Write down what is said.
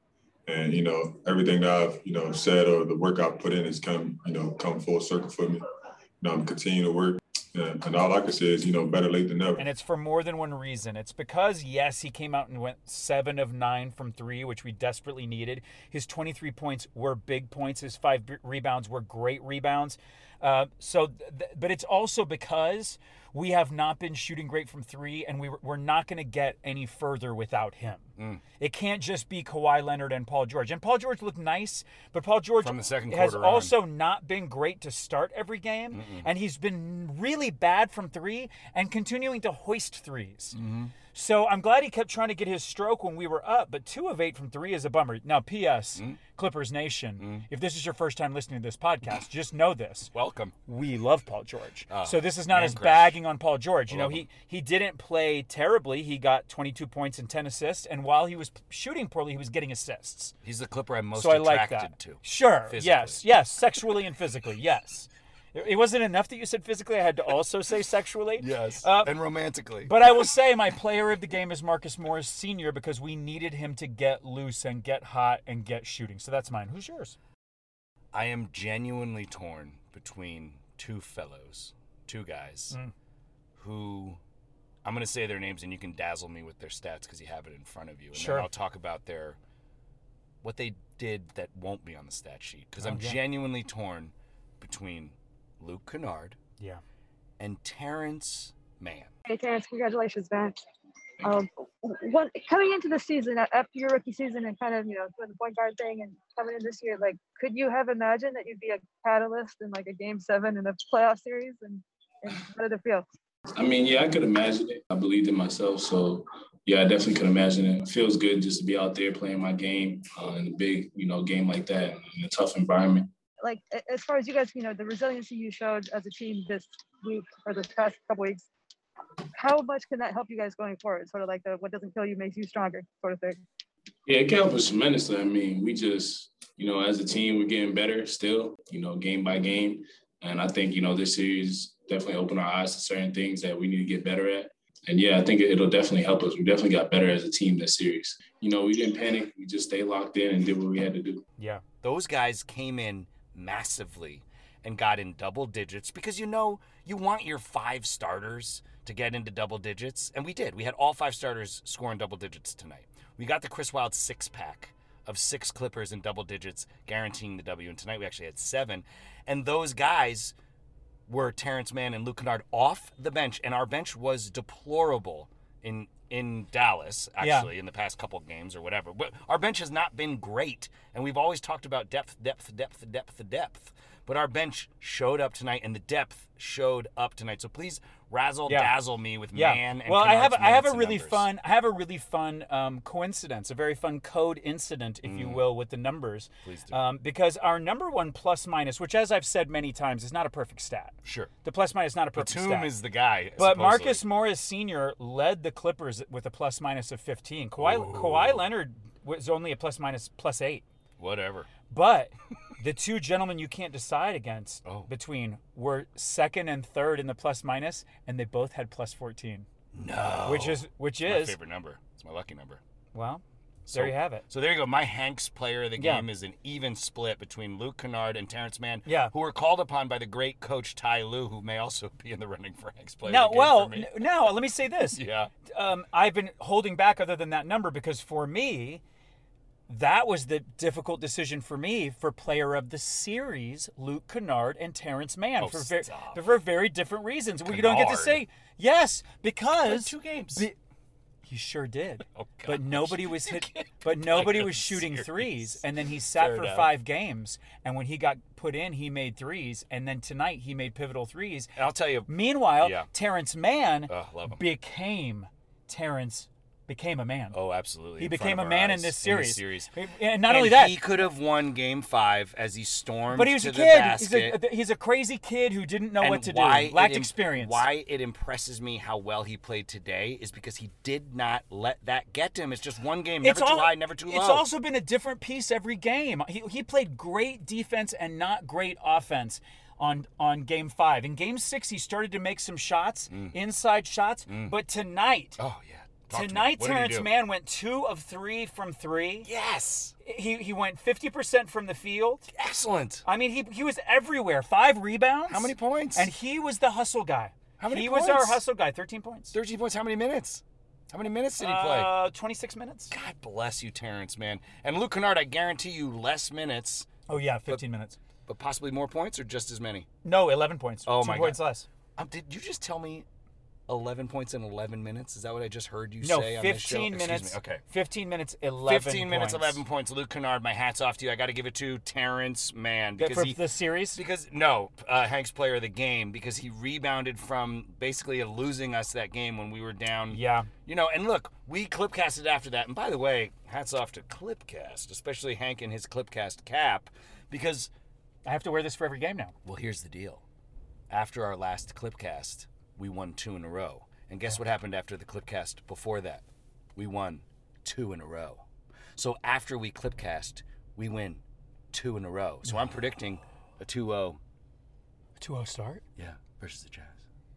and you know everything that I've you know said or the work I've put in has come you know come full circle for me. You know, I'm continuing to work, and, and all I can say is you know better late than never. And it's for more than one reason. It's because, yes, he came out and went seven of nine from three, which we desperately needed. His 23 points were big points. His five b- rebounds were great rebounds. Uh, so, th- th- but it's also because we have not been shooting great from three, and we, were- we're not going to get any further without him. Mm. It can't just be Kawhi Leonard and Paul George. And Paul George looked nice, but Paul George From the second has quarter on. also not been great to start every game, Mm-mm. and he's been really bad from three and continuing to hoist threes. game. So I'm glad he kept trying to get his stroke when we were up, but two of eight from three is a bummer. Now, P.S. Mm. Clippers Nation, if this is your first time listening to this podcast, just know this. Welcome. We love Paul George. Ah, so this is not man as crush. bagging on Paul George. You know, Love he, he didn't play terribly. He got 22 points and 10 assists, and while he was p- shooting poorly, he was getting assists. He's the Clipper I'm most so I like attracted that. to. Sure. physically. Yes. Yes. Sexually and physically. Yes. It it wasn't enough that you said physically. I had to also say sexually. Yes. Uh, and romantically. but I will say my player of the game is Marcus Morris Sr. because we needed him to get loose and get hot and get shooting. So that's mine. Who's yours? I am genuinely torn between two fellows, two guys, Mm. who I'm going to say their names and you can dazzle me with their stats because you have it in front of you. And Sure. then I'll talk about their what they did that won't be on the stat sheet because I'm Okay. genuinely torn between Luke Kennard Yeah. and Terrence Mann. Hey, Terrence, congratulations, man. Um, what, coming into the season, a- after your rookie season and kind of, you know, doing the point guard thing and coming in this year, like, could you have imagined that you'd be a catalyst in like a game seven in a playoff series? And, and how did it feel? I mean, yeah, I could imagine it. I believed in myself, so yeah, I definitely could imagine it. It feels good just to be out there playing my game uh, in a big, you know, game like that in a tough environment. Like, a- as far as you guys, you know, the resiliency you showed as a team this week or this past couple weeks, how much can that help you guys going forward? Sort of like the what doesn't kill you makes you stronger sort of thing. Yeah, it can help us tremendously. I mean, we just, you know, as a team, we're getting better still, you know, game by game. And I think, you know, this series definitely opened our eyes to certain things that we need to get better at. And yeah, I think it'll definitely help us. We definitely got better as a team this series. You know, we didn't panic. We just stayed locked in and did what we had to do. Yeah. Those guys came in massively and got in double digits because you know you want your five starters to get into double digits. And we did. We had all five starters scoring double digits tonight. We got the Chris Wild six pack of six Clippers in double digits, guaranteeing the W. And tonight we actually had seven. And those guys were Terrence Mann and Luke Kennard off the bench, and our bench was deplorable in in Dallas actually in the past couple games or whatever. But our bench has not been great, and we've always talked about depth, depth, depth, depth, depth. But our bench showed up tonight, and the depth showed up tonight. So please razzle Yeah. dazzle me with yeah. man. And well, I have Kennard's I have a minutes and really numbers. fun I have a really fun um, coincidence, a very fun code incident, if you Mm. will, with the numbers. Please do. Um, because our number one plus minus, which as I've said many times, is not a perfect stat. Sure. The plus minus is not a perfect Batum stat. is the guy, But supposedly. Marcus Morris Sr. led the Clippers with a plus minus of 15. Kawhi, Kawhi Leonard was only a plus minus plus eight. Whatever. But the two gentlemen you can't decide against Oh. between were second and third in the plus minus, and they both had plus fourteen. No. which is which It's is my favorite number. It's my lucky number. Well, there you have it. So there you go. My Hanks player of the Yeah. game is an even split between Luke Kennard and Terrence Mann, Yeah. who were called upon by the great coach Ty Lue, who may also be in the running for Hanks player. Now, of the game well, for me. n- now let me say this. Yeah. Um, I've been holding back other than that number because for me, that was the difficult decision for me for player of the series, Luke Kennard and Terrence Mann, Oh, for, ver- stop. but for very different reasons. We don't get to Kennard. say yes because two games. Oh, he sure did, but nobody was hit. But nobody was shooting threes, and then he sat Fair for enough. five games. And when he got put in, he made threes, and then tonight he made pivotal threes. And I'll tell you. Meanwhile, Yeah. Terrence Mann love him. became Terrence became a man. Oh, absolutely. He In front became of a our man in eyes this series. series. And not And only that, he could have won Game Five as he stormed. but he was to a the kid. He's Basket. a, he's a crazy kid who didn't know And what to why do. Lacked it im- experience. Why it impresses me how well he played today is because he did not let that get to him. It's just one game, never al- too high, never too low. It's also been a different piece every game. He, he played great defense and not great offense on on game five. In game six, he started to make some shots, inside shots. Mm. But tonight, oh yeah, Talk to me. tonight What did he Terrence do? Mann went two of three from three. Yes, he he went fifty percent from the field. Excellent. I mean, he he was everywhere. Five rebounds. How many points? And he was the hustle guy. How many He was our points? hustle guy. Thirteen points. Thirteen points. How many minutes? How many minutes did he play? Uh, twenty-six minutes. God bless you, Terrence, man. And Luke Kennard, I guarantee you less minutes. Oh yeah, fifteen minutes. But possibly more points or just as many? No, eleven points. Oh Two my points God. less. Um, did you just tell me 11 points in 11 minutes? Is that what I just heard you no, say on this show? fifteen Excuse minutes. me, Okay. Fifteen minutes. Eleven. 15 minutes, points. 11 points. Luke Kennard, my hat's off to you. I got to give it to Terrence Mann. That Because for he, the series. Because no, uh, Hank's player of the game because he rebounded from basically losing us that game when we were down. Yeah. You know, and look, we clipcasted after that. And by the way, hats off to Clipcast, especially Hank and his Clipcast cap, because I have to wear this for every game now. Well, here's the deal. After our last Clipcast, we won two in a row. And guess what happened after the Clipcast before that? We won two in a row. So after we Clipcast, we win two in a row. So I'm predicting a 2 0 Two-zero start yeah, versus the Jazz.